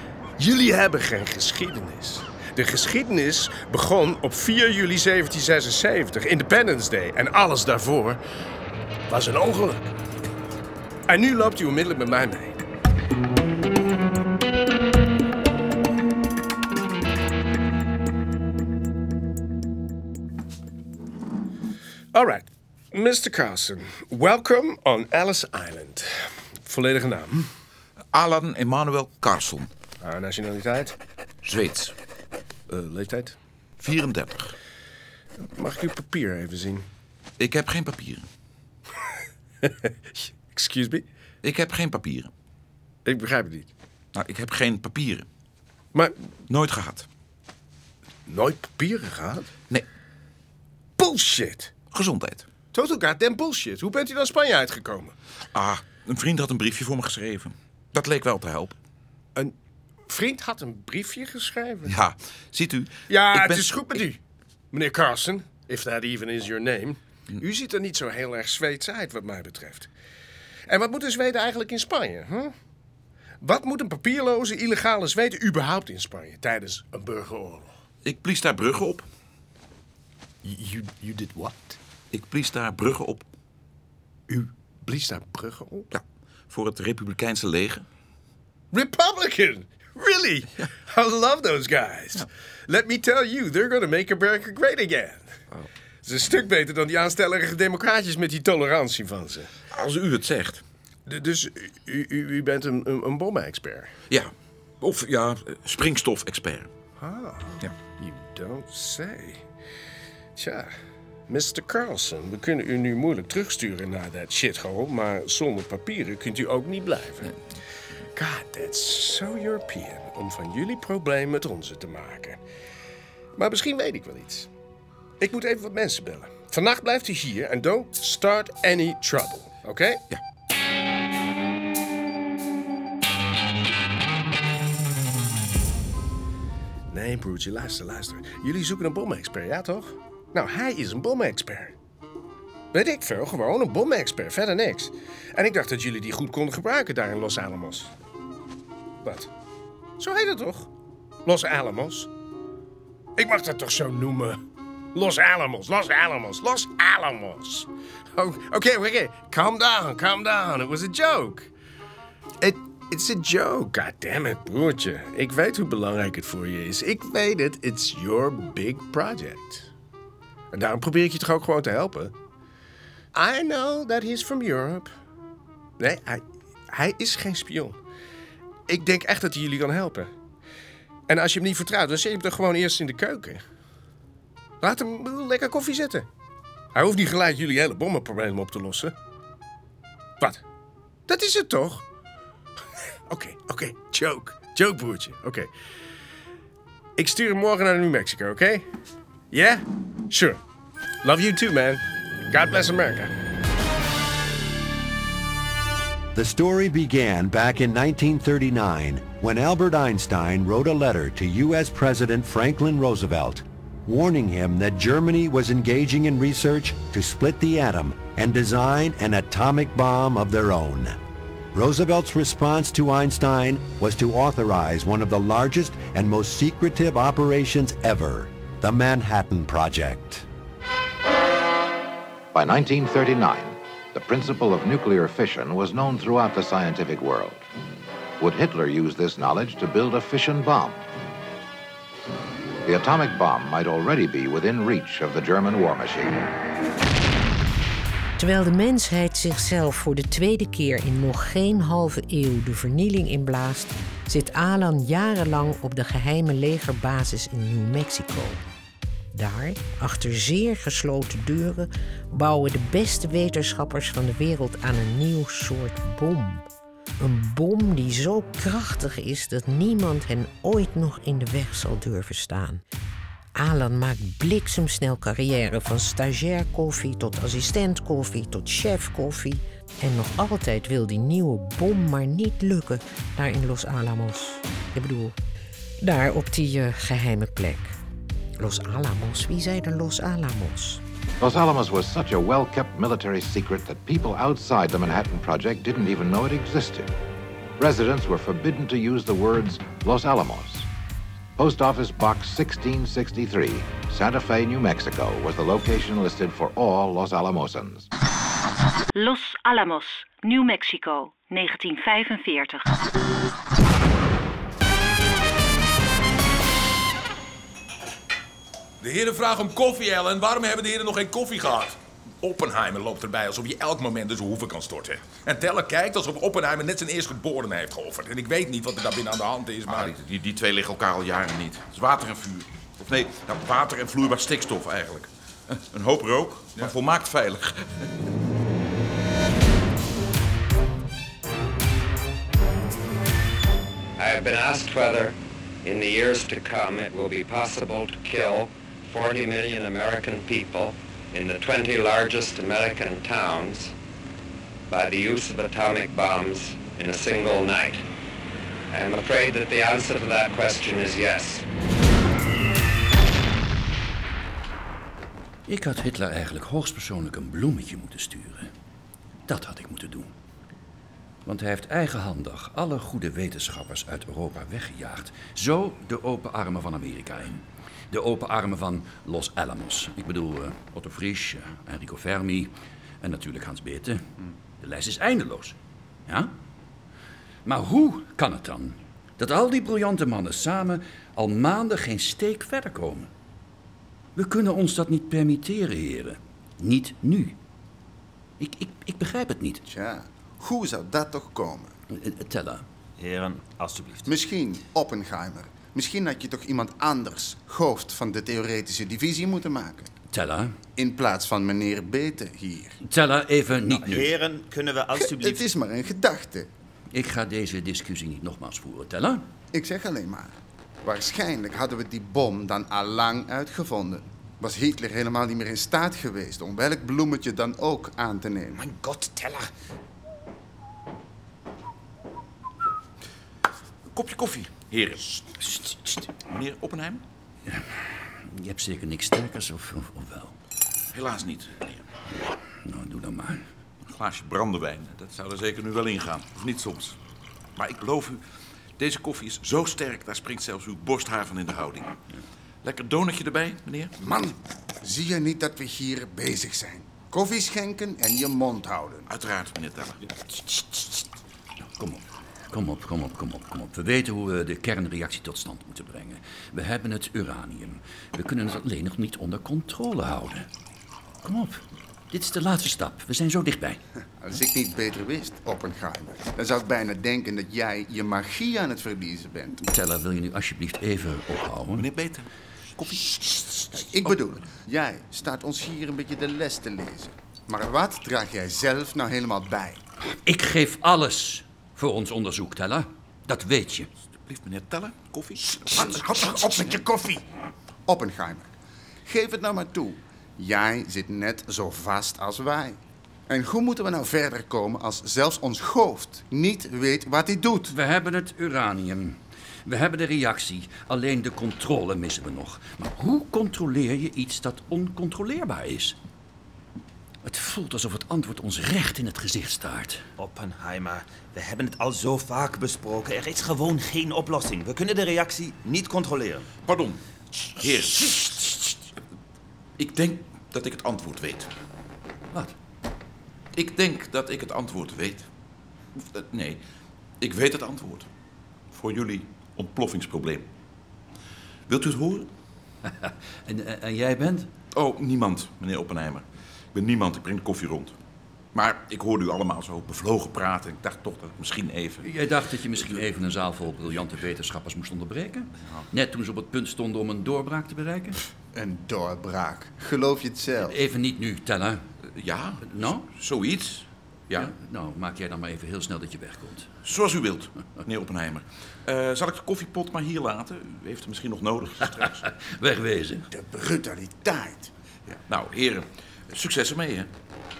Jullie hebben geen geschiedenis. De geschiedenis begon op 4 juli 1776, Independence Day. En alles daarvoor was een ongeluk. En nu loopt u onmiddellijk met mij mee. All right. Mr. Carlson, welcome on Ellis Island. Volledige naam. Alan Emanuel Carlson. Ah, nationaliteit. Zweeds. Eh, leeftijd. 34. Mag ik uw papier even zien? Ik heb geen papieren. Excuse me? Ik heb geen papieren. Ik begrijp het niet. Nou, ik heb geen papieren. Maar Nooit gehad. nooit papieren gehad? Nee. Bullshit. Gezondheid. Total goddamn bullshit. Hoe bent u dan Spanje uitgekomen? Ah, een vriend had een briefje voor me geschreven. Dat leek wel te helpen. Een vriend had een briefje geschreven? Ja, ziet u. Ja, ik het ben- is goed met u. Meneer Carson, if that even is your name. U ziet er niet zo heel erg Zweeds uit, wat mij betreft. En wat moet een Zweden eigenlijk in Spanje? Huh? Wat moet een papierloze, illegale Zweden überhaupt in Spanje tijdens een burgeroorlog? Ik blies daar bruggen op. You, you did what? Ik blies daar bruggen op. U blies daar bruggen op? Ja, voor het Republikeinse leger. Republican! Really? I love those guys. Let me tell you, they're gonna make America great again. Het is een stuk beter dan die aanstellerige democraatjes met die tolerantie van ze. Als u het zegt. D- dus u, u, u bent een, een, een bommenexpert? Ja. Of ja, springstof-expert. Ah, Ja. you don't say. Tja, Mr. Carlson, we kunnen u nu moeilijk terugsturen naar dat shithole, maar zonder papieren kunt u ook niet blijven. God, that's so European om van jullie probleem met onze te maken. Maar misschien weet ik wel iets. Ik moet even wat mensen bellen. Vannacht blijft u hier en don't start any trouble, oké? Ja. Nee, broertje, luister, luister. Jullie zoeken een bommenexpert, ja toch? Nou, hij is een bommenexpert. Weet ik veel, gewoon een bommenexpert, verder niks. En ik dacht dat jullie die goed konden gebruiken daar in Los Alamos. Zo heet het toch? Los Alamos? Ik mag dat toch zo noemen? Los Alamos, Los Alamos, Los Alamos. Oké, oké, calm down, calm down. It was a joke. It, it's a joke. God damn it, broertje. Ik weet hoe belangrijk het voor je is. Ik weet het. It's your big project. En daarom probeer ik je toch ook gewoon te helpen. I know that he's from Europe. Nee, hij, hij is geen spion. Ik denk echt dat hij jullie kan helpen. En als je hem niet vertrouwt, dan zet je hem toch gewoon eerst in de keuken. Laat hem lekker koffie zetten. Hij hoeft niet gelijk jullie hele bommenprobleem op te lossen. Wat? Dat is het toch? Oké, oké. Joke. Joke, broertje. Oké. Ik stuur hem morgen naar New Mexico, oké? Yeah? Sure. Love you too, man. God bless America. The story began back in 1939 when Albert Einstein wrote a letter to U.S. President Franklin Roosevelt warning him that Germany was engaging in research to split the atom and design an atomic bomb of their own. Roosevelt's response to Einstein was to authorize one of the largest and most secretive operations ever, the Manhattan Project. By 1939, the principle of nuclear fission was known throughout the scientific world. Would Hitler use this knowledge to build a fission bomb? The atomic bomb might already be within reach of the German war machine. Terwijl de mensheid zichzelf voor de tweede keer in nog geen halve eeuw de vernieling inblaast, zit Alan jarenlang op de geheime legerbasis in New Mexico. Daar, achter zeer gesloten deuren, bouwen de beste wetenschappers van de wereld aan een nieuw soort bom. Een bom die zo krachtig is dat niemand hen ooit nog in de weg zal durven staan. Alan maakt bliksemsnel carrière van stagiair koffie tot assistent koffie tot chef koffie. En nog altijd wil die nieuwe bom maar niet lukken daar in Los Alamos. Ik bedoel, daar op die eh, geheime plek. Los Alamos, wie zei Los Alamos? Los Alamos was such a well-kept military secret that people outside the Manhattan Project didn't even know it existed. Residents were forbidden to use the words Los Alamos. Post Office Box 1663, Santa Fe, New Mexico, was the location listed for all Los Alamosans. Los Alamos, New Mexico, 1945. De heren vragen om koffie, Ellen. Waarom hebben de heren nog geen koffie gehad? Oppenheimer loopt erbij alsof je elk moment dus hoeven kan storten. En Teller kijkt alsof Oppenheimer net zijn eerstgeborene heeft geofferd. En ik weet niet wat er daar binnen aan de hand is, maar... Ah, die, die, die twee liggen elkaar al jaren niet. Het is water en vuur. Of nee, nou, water en vloeibaar stikstof eigenlijk. Eh, Een hoop rook, maar volmaakt veilig. I have been asked whether, in the years to come, it will be possible to kill 40 million American people in the 20 largest American towns by the use of atomic bombs in a single night. I am afraid that the answer to that question is yes. Ik had Hitler eigenlijk hoogstpersoonlijk een bloemetje moeten sturen. Dat had ik moeten doen. Want hij heeft eigenhandig alle goede wetenschappers uit Europa weggejaagd. Zo de open armen van Amerika in. De open armen van Los Alamos. Ik bedoel eh, Otto Frisch, eh, Enrico Fermi en natuurlijk Hans Bethe. De lijst is eindeloos. Ja? Maar hoe kan het dan Dat al die briljante mannen samen al maanden geen steek verder komen. We kunnen ons dat niet permitteren, heren. Niet nu. Ik, ik, ik begrijp het niet. Tja, hoe zou dat toch komen? Tella. Heren, alstublieft. Misschien Oppenheimer. Misschien had je toch iemand anders hoofd van de theoretische divisie moeten maken. Tella. In plaats van meneer Bete hier. Tella, even niet nu. Heren, kunnen we alstublieft... Het is maar een gedachte. Ik ga deze discussie niet nogmaals voeren, Tella. Ik zeg alleen maar. Waarschijnlijk hadden we die bom dan al lang uitgevonden. Was Hitler helemaal niet meer in staat geweest om welk bloemetje dan ook aan te nemen. Mijn god, Teller. Kopje koffie, heren. Meneer Oppenheim? Je hebt zeker niks sterkers, of, of, of wel? Helaas niet, meneer. Nou, doe dan maar. Een glaasje brandewijn, dat zou er zeker nu wel ingaan. Of niet soms. Maar ik beloof u, deze koffie is zo sterk, daar springt zelfs uw borsthaar van in de houding. Lekker donutje erbij, meneer? Man, zie je niet dat we hier bezig zijn? Koffie schenken en je mond houden. Uiteraard, meneer Teller. Kom op. Kom op, kom op, kom op, kom op. We weten hoe we de kernreactie tot stand moeten brengen. We hebben het uranium. We kunnen het alleen nog niet onder controle houden. Kom op. Dit is de laatste stap. We zijn zo dichtbij. Als ik niet beter wist, Oppenheimer, dan zou ik bijna denken dat jij je magie aan het verliezen bent. Teller, wil je nu alsjeblieft even ophouden? Meneer Beter, koffie. Ik bedoel, jij staat ons hier een beetje de les te lezen. Maar wat draag jij zelf nou helemaal bij? Ik geef alles voor ons onderzoek, Teller. Dat weet je. Alsjeblieft, meneer Teller, koffie. Toch op met je koffie. Oppenheimer, geef het nou maar toe. Jij zit net zo vast als wij. En hoe moeten we nou verder komen als zelfs ons hoofd niet weet wat hij doet? We hebben het uranium. We hebben de reactie. Alleen de controle missen we nog. Maar hoe controleer je iets dat oncontroleerbaar is? Het voelt alsof het antwoord ons recht in het gezicht staart. Oppenheimer, we hebben het al zo vaak besproken. Er is gewoon geen oplossing. We kunnen de reactie niet controleren. Pardon. Heer. Ik denk dat ik het antwoord weet. Wat? Ik denk dat ik het antwoord weet. Eh, Nee, ik weet het antwoord. Voor jullie ontploffingsprobleem. Wilt u het horen? en, en, en jij bent? Oh, niemand, meneer Oppenheimer. Ik ben niemand, ik breng de koffie rond. Maar ik hoorde u allemaal zo bevlogen praten. Ik dacht toch dat ik misschien even... Jij dacht dat je misschien even een zaal vol briljante wetenschappers moest onderbreken? Net toen ze op het punt stonden om een doorbraak te bereiken? Een doorbraak. Geloof je het zelf? Even niet nu, Teller. Ja, Nou? zoiets. Ja. Nou, maak jij dan maar even heel snel dat je wegkomt. Zoals u wilt, meneer Oppenheimer. Eh, zal ik de koffiepot maar hier laten? U heeft hem misschien nog nodig straks. Wegwezen. De brutaliteit. Ja. Nou, heren, succes ermee, hè.